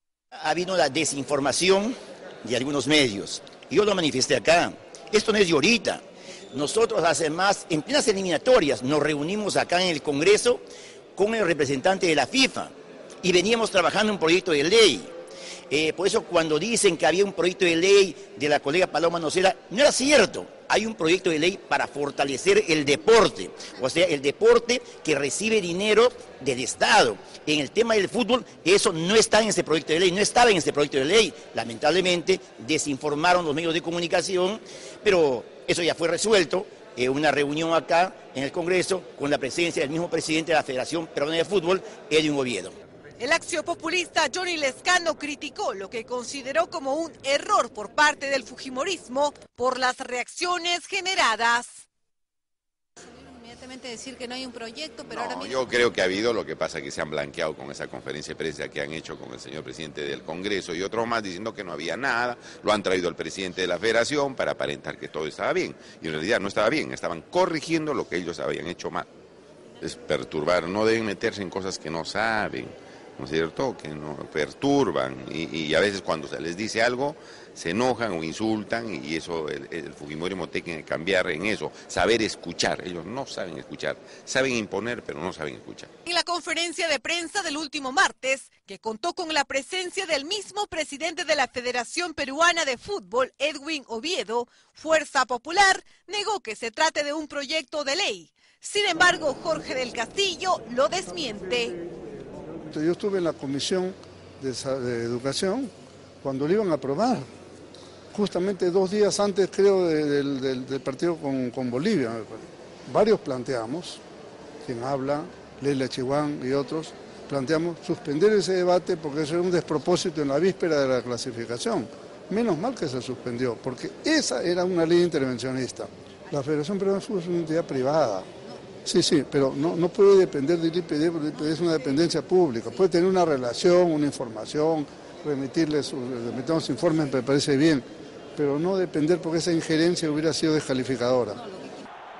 Ha habido la desinformación de algunos medios. Yo lo manifesté acá. Esto no es de ahorita. Nosotros hace más, en plenas eliminatorias, nos reunimos acá en el Congreso con el representante de la FIFA y veníamos trabajando un proyecto de ley. Eh, por eso cuando dicen que había un proyecto de ley de la colega Paloma Nocera, no era cierto. Hay un proyecto de ley para fortalecer el deporte, o sea, el deporte que recibe dinero del Estado. En el tema del fútbol, eso no está en ese proyecto de ley, no estaba en ese proyecto de ley. Lamentablemente, desinformaron los medios de comunicación, pero eso ya fue resuelto en una reunión acá en el Congreso con la presencia del mismo presidente de la Federación Peruana de Fútbol, Edwin Oviedo. El axiopopulista Johnny Lescano criticó lo que consideró como un error por parte del Fujimorismo por las reacciones generadas. Inmediatamente decir que no hay un proyecto, pero ahora Yo creo que ha habido, lo que pasa es que se han blanqueado con esa conferencia de prensa que han hecho con el señor presidente del Congreso y otros más diciendo que no había nada, lo han traído el presidente de la Federación para aparentar que todo estaba bien. Y en realidad no estaba bien, estaban corrigiendo lo que ellos habían hecho mal. Es perturbar, no deben meterse en cosas que no saben. ¿No es cierto?, que nos perturban y, a veces cuando se les dice algo se enojan o insultan y eso el, el Fujimorismo tiene que cambiar en eso, saber escuchar. Ellos no saben escuchar, saben imponer pero no saben escuchar. En la conferencia de prensa del último martes, que contó con la presencia del mismo presidente de la Federación Peruana de Fútbol, Edwin Oviedo, Fuerza Popular negó que se trate de un proyecto de ley. Sin embargo, Jorge del Castillo lo desmiente. Yo estuve en la comisión de, educación cuando lo iban a aprobar, justamente dos días antes creo del, partido con, Bolivia. Varios planteamos, quien habla, Leila Chihuán y otros, planteamos suspender ese debate porque eso era un despropósito en la víspera de la clasificación. Menos mal que se suspendió, porque esa era una ley intervencionista. La Federación Peruana de es una entidad privada, Sí, sí, pero no, no puede depender del IPD porque el IPD es una dependencia pública. Puede tener una relación, una información, remitirles, remitirnos informes, me parece bien, pero no depender porque esa injerencia hubiera sido descalificadora.